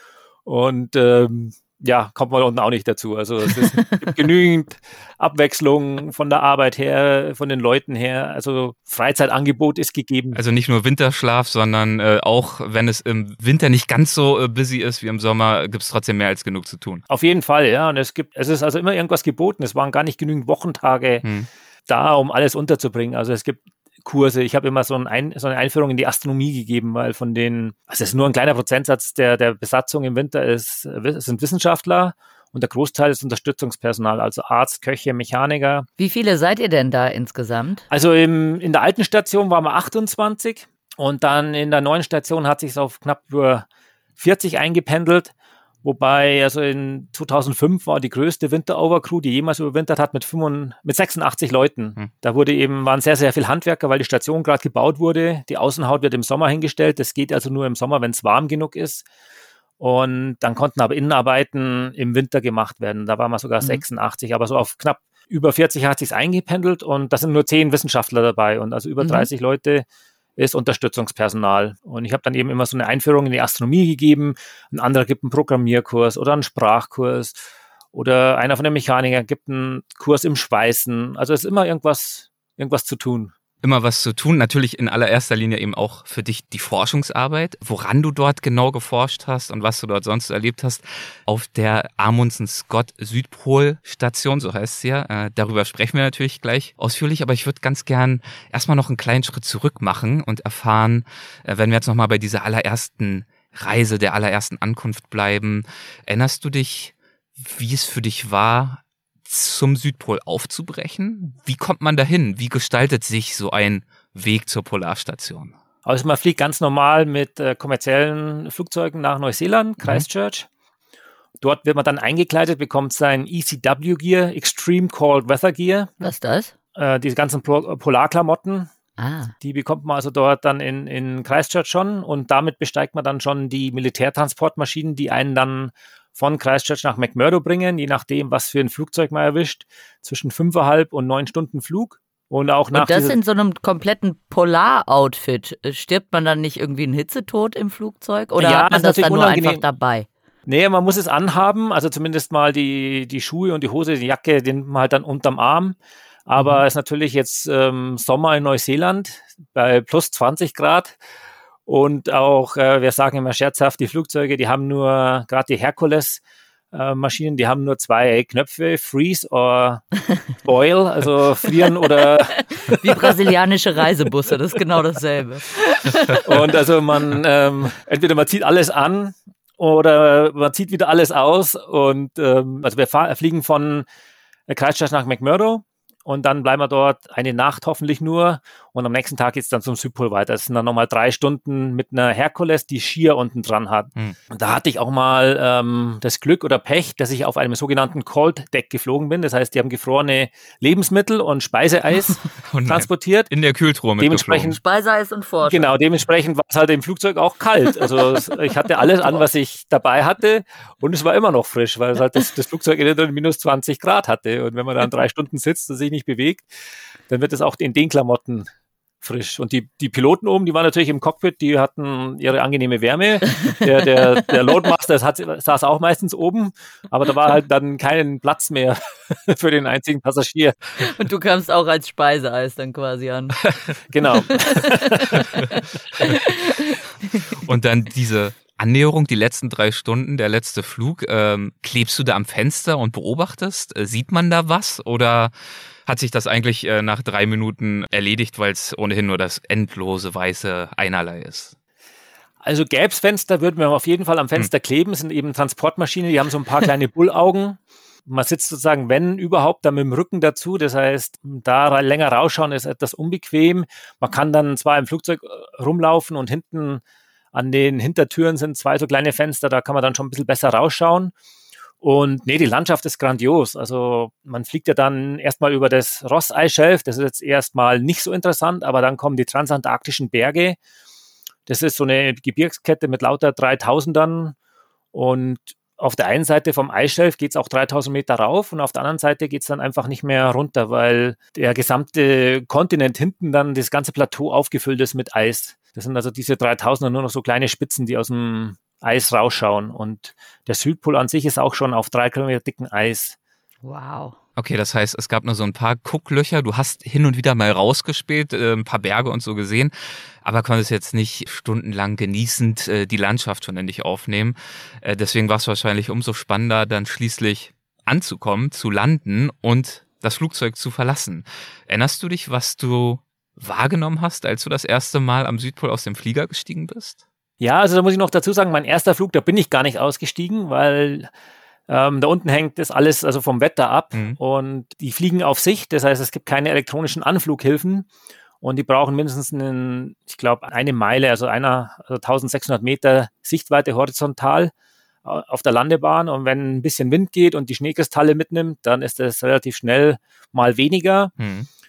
Und ähm, ja, kommt man unten auch nicht dazu. Also es ist, gibt genügend Abwechslung von der Arbeit her, von den Leuten her. Also Freizeitangebot ist gegeben. Also nicht nur Winterschlaf, sondern äh, auch wenn es im Winter nicht ganz so äh, busy ist wie im Sommer, gibt es trotzdem mehr als genug zu tun. Auf jeden Fall, ja. Und es gibt, es ist also immer irgendwas geboten. Es waren gar nicht genügend Wochentage. Hm da, um alles unterzubringen. Also es gibt Kurse. Ich habe immer so, ein, so, eine Einführung in die Astronomie gegeben, weil von den, also es ist nur ein kleiner Prozentsatz der, der Besatzung im Winter ist, sind Wissenschaftler und der Großteil ist Unterstützungspersonal, also Arzt, Köche, Mechaniker. Wie viele seid ihr denn da insgesamt? Also im, in der alten Station waren wir 28 und dann in der neuen Station hat sich auf knapp über 40 eingependelt. Wobei, also in 2005 war die größte Winterover-Crew, die jemals überwintert hat, mit, 85, mit 86 Leuten. Hm. Da wurde eben, waren sehr, sehr viele Handwerker, weil die Station gerade gebaut wurde. Die Außenhaut wird im Sommer hingestellt. Das geht also nur im Sommer, wenn es warm genug ist. Und dann konnten aber Innenarbeiten im Winter gemacht werden. Da waren wir sogar mhm. 86, aber so auf knapp über 40 hat sich eingependelt und da sind nur 10 Wissenschaftler dabei und also über mhm. 30 Leute ist Unterstützungspersonal. Und ich habe dann eben immer so eine Einführung in die Astronomie gegeben. Ein anderer gibt einen Programmierkurs oder einen Sprachkurs. Oder einer von den Mechanikern gibt einen Kurs im Schweißen. Also es ist immer irgendwas, irgendwas zu tun immer was zu tun. Natürlich in allererster Linie eben auch für dich die Forschungsarbeit, woran du dort genau geforscht hast und was du dort sonst erlebt hast. Auf der Amundsen Scott Südpol Station, so heißt es ja. Äh, darüber sprechen wir natürlich gleich ausführlich, aber ich würde ganz gern erstmal noch einen kleinen Schritt zurück machen und erfahren, äh, wenn wir jetzt nochmal bei dieser allerersten Reise, der allerersten Ankunft bleiben. Erinnerst du dich, wie es für dich war, zum Südpol aufzubrechen? Wie kommt man dahin? Wie gestaltet sich so ein Weg zur Polarstation? Also man fliegt ganz normal mit äh, kommerziellen Flugzeugen nach Neuseeland, mhm. Christchurch. Mhm. Dort wird man dann eingekleidet, bekommt sein ECW Gear, Extreme Cold Weather Gear. Was ist das? Äh, diese ganzen Pol Polarklamotten. Ah. Die bekommt man also dort dann in, in Christchurch schon und damit besteigt man dann schon die Militärtransportmaschinen, die einen dann von Christchurch nach McMurdo bringen, je nachdem, was für ein Flugzeug man erwischt, zwischen fünfeinhalb und neun Stunden Flug. Und auch nach. Und das in so einem kompletten Polar-Outfit. Stirbt man dann nicht irgendwie einen Hitzetod im Flugzeug? Oder ja, hat man das dann nur einfach dabei? Nee, man muss es anhaben, also zumindest mal die, die Schuhe und die Hose, die Jacke, den nimmt man halt dann unterm Arm. Aber mhm. es ist natürlich jetzt ähm, Sommer in Neuseeland bei plus 20 Grad. Und auch, äh, wir sagen immer scherzhaft, die Flugzeuge, die haben nur, gerade die Herkules, äh, Maschinen, die haben nur zwei Knöpfe, Freeze oder Boil, also frieren oder. Wie brasilianische Reisebusse, das ist genau dasselbe. Und also man, ähm, entweder man zieht alles an oder man zieht wieder alles aus. Und ähm, also wir fliegen von Christchurch nach McMurdo und dann bleiben wir dort eine Nacht hoffentlich nur und am nächsten Tag geht es dann zum Südpol weiter. Das sind dann nochmal drei Stunden mit einer Herkules, die Skier unten dran hat. Hm. Und da hatte ich auch mal ähm, das Glück oder Pech, dass ich auf einem sogenannten Cold Deck geflogen bin. Das heißt, die haben gefrorene Lebensmittel und Speiseeis oh transportiert. In der Kühltruhe Dementsprechend Speiseeis und Fort. Genau, dementsprechend war es halt im Flugzeug auch kalt. Also ich hatte alles an, was ich dabei hatte und es war immer noch frisch, weil es halt das, das Flugzeug in minus 20 Grad hatte. Und wenn man dann drei Stunden sitzt und sich nicht bewegt, dann wird es auch in den Klamotten frisch. Und die, die Piloten oben, die waren natürlich im Cockpit, die hatten ihre angenehme Wärme. Der, der, der Loadmaster hat, saß auch meistens oben, aber da war halt dann kein Platz mehr für den einzigen Passagier. Und du kamst auch als Speiseeis dann quasi an. genau. Und dann diese Annäherung, die letzten drei Stunden, der letzte Flug, ähm, klebst du da am Fenster und beobachtest? Äh, sieht man da was oder hat sich das eigentlich äh, nach drei Minuten erledigt, weil es ohnehin nur das endlose weiße Einerlei ist. Also gäb's Fenster, würden wir auf jeden Fall am Fenster hm. kleben. Das sind eben Transportmaschinen, die haben so ein paar kleine Bullaugen. Man sitzt sozusagen, wenn überhaupt, da mit dem Rücken dazu. Das heißt, da länger rausschauen ist etwas unbequem. Man kann dann zwar im Flugzeug äh, rumlaufen und hinten an den Hintertüren sind zwei so kleine Fenster, da kann man dann schon ein bisschen besser rausschauen. Und nee, die Landschaft ist grandios. Also man fliegt ja dann erstmal über das Ross-Eisschelf. Das ist jetzt erstmal nicht so interessant, aber dann kommen die transantarktischen Berge. Das ist so eine Gebirgskette mit lauter 3000ern. Und auf der einen Seite vom Eisschelf geht es auch 3000 Meter rauf und auf der anderen Seite geht es dann einfach nicht mehr runter, weil der gesamte Kontinent hinten dann das ganze Plateau aufgefüllt ist mit Eis. Das sind also diese 3000er nur noch so kleine Spitzen, die aus dem Eis rausschauen. Und der Südpol an sich ist auch schon auf drei Kilometer dicken Eis. Wow. Okay, das heißt, es gab nur so ein paar Gucklöcher. Du hast hin und wieder mal rausgespielt, äh, ein paar Berge und so gesehen, aber konntest jetzt nicht stundenlang genießend äh, die Landschaft von endlich aufnehmen. Äh, deswegen war es wahrscheinlich umso spannender, dann schließlich anzukommen, zu landen und das Flugzeug zu verlassen. Erinnerst du dich, was du wahrgenommen hast, als du das erste Mal am Südpol aus dem Flieger gestiegen bist? Ja, also da muss ich noch dazu sagen, mein erster Flug, da bin ich gar nicht ausgestiegen, weil ähm, da unten hängt das alles also vom Wetter ab mhm. und die fliegen auf Sicht. Das heißt, es gibt keine elektronischen Anflughilfen und die brauchen mindestens einen, ich glaube, eine Meile, also einer, also 1600 Meter Sichtweite horizontal auf der Landebahn. Und wenn ein bisschen Wind geht und die Schneekristalle mitnimmt, dann ist das relativ schnell mal weniger. Mhm.